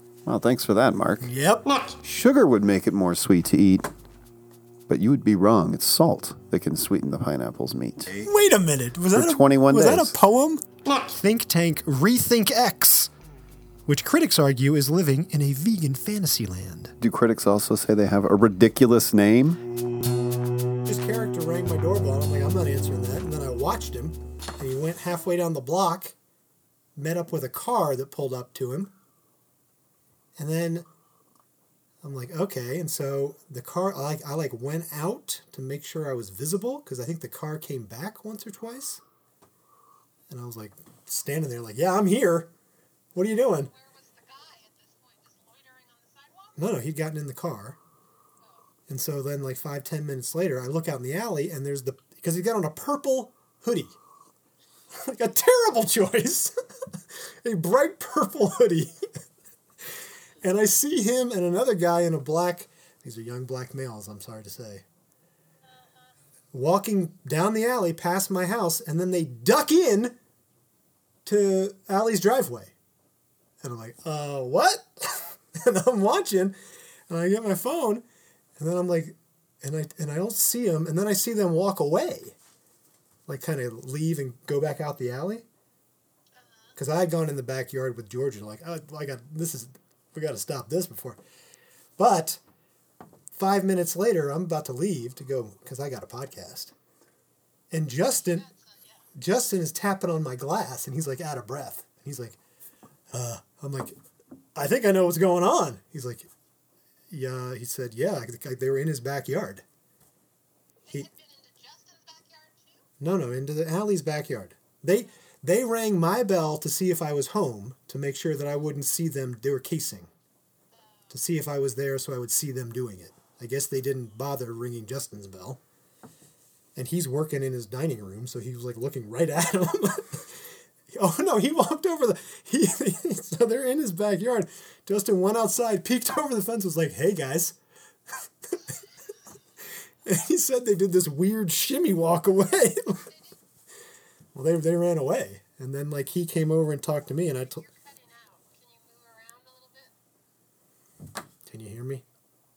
Well, thanks for that, Mark. Yep. Look, Sugar would make it more sweet to eat, but you would be wrong. It's salt that can sweeten the pineapple's meat. Wait a minute. Was that a, 21 was that days. a poem? look. Think tank Rethink X, which critics argue is living in a vegan fantasy land. Do critics also say they have a ridiculous name? His character rang my doorbell. I'm like, I'm not answering that. And then I watched him, and he went halfway down the block, met up with a car that pulled up to him. And then I'm like, okay. And so the car, I like, I like went out to make sure I was visible because I think the car came back once or twice. And I was like, standing there, like, yeah, I'm here. What are you doing? Where was the guy at this point? Just loitering on the sidewalk? No, no, he'd gotten in the car. And so then, like five, ten minutes later, I look out in the alley and there's the because he got on a purple hoodie, like a terrible choice, a bright purple hoodie. and I see him and another guy in a black. These are young black males. I'm sorry to say. Walking down the alley past my house, and then they duck in to Alley's driveway. And I'm like, uh, what? and I'm watching, and I get my phone, and then I'm like, and I and I don't see them, and then I see them walk away, like kind of leave and go back out the alley. Because I had gone in the backyard with Georgia, like, oh, I got this is, we got to stop this before. But five minutes later, I'm about to leave to go because I got a podcast, and Justin, Justin is tapping on my glass, and he's like out of breath, and he's like, uh, I'm like, I think I know what's going on. He's like, yeah. He said, yeah. They were in his backyard. He, Been into Justin's backyard too? no, no, into the alley's backyard. They, they rang my bell to see if I was home to make sure that I wouldn't see them. They were casing, to see if I was there, so I would see them doing it. I guess they didn't bother ringing Justin's bell. And he's working in his dining room, so he was like looking right at him. Oh no, he walked over the he so they're in his backyard. Justin went outside, peeked over the fence, was like, hey guys. and he said they did this weird shimmy walk away. well they they ran away. And then like he came over and talked to me and I told You're cutting out. Can you move around a little bit? Can you hear me?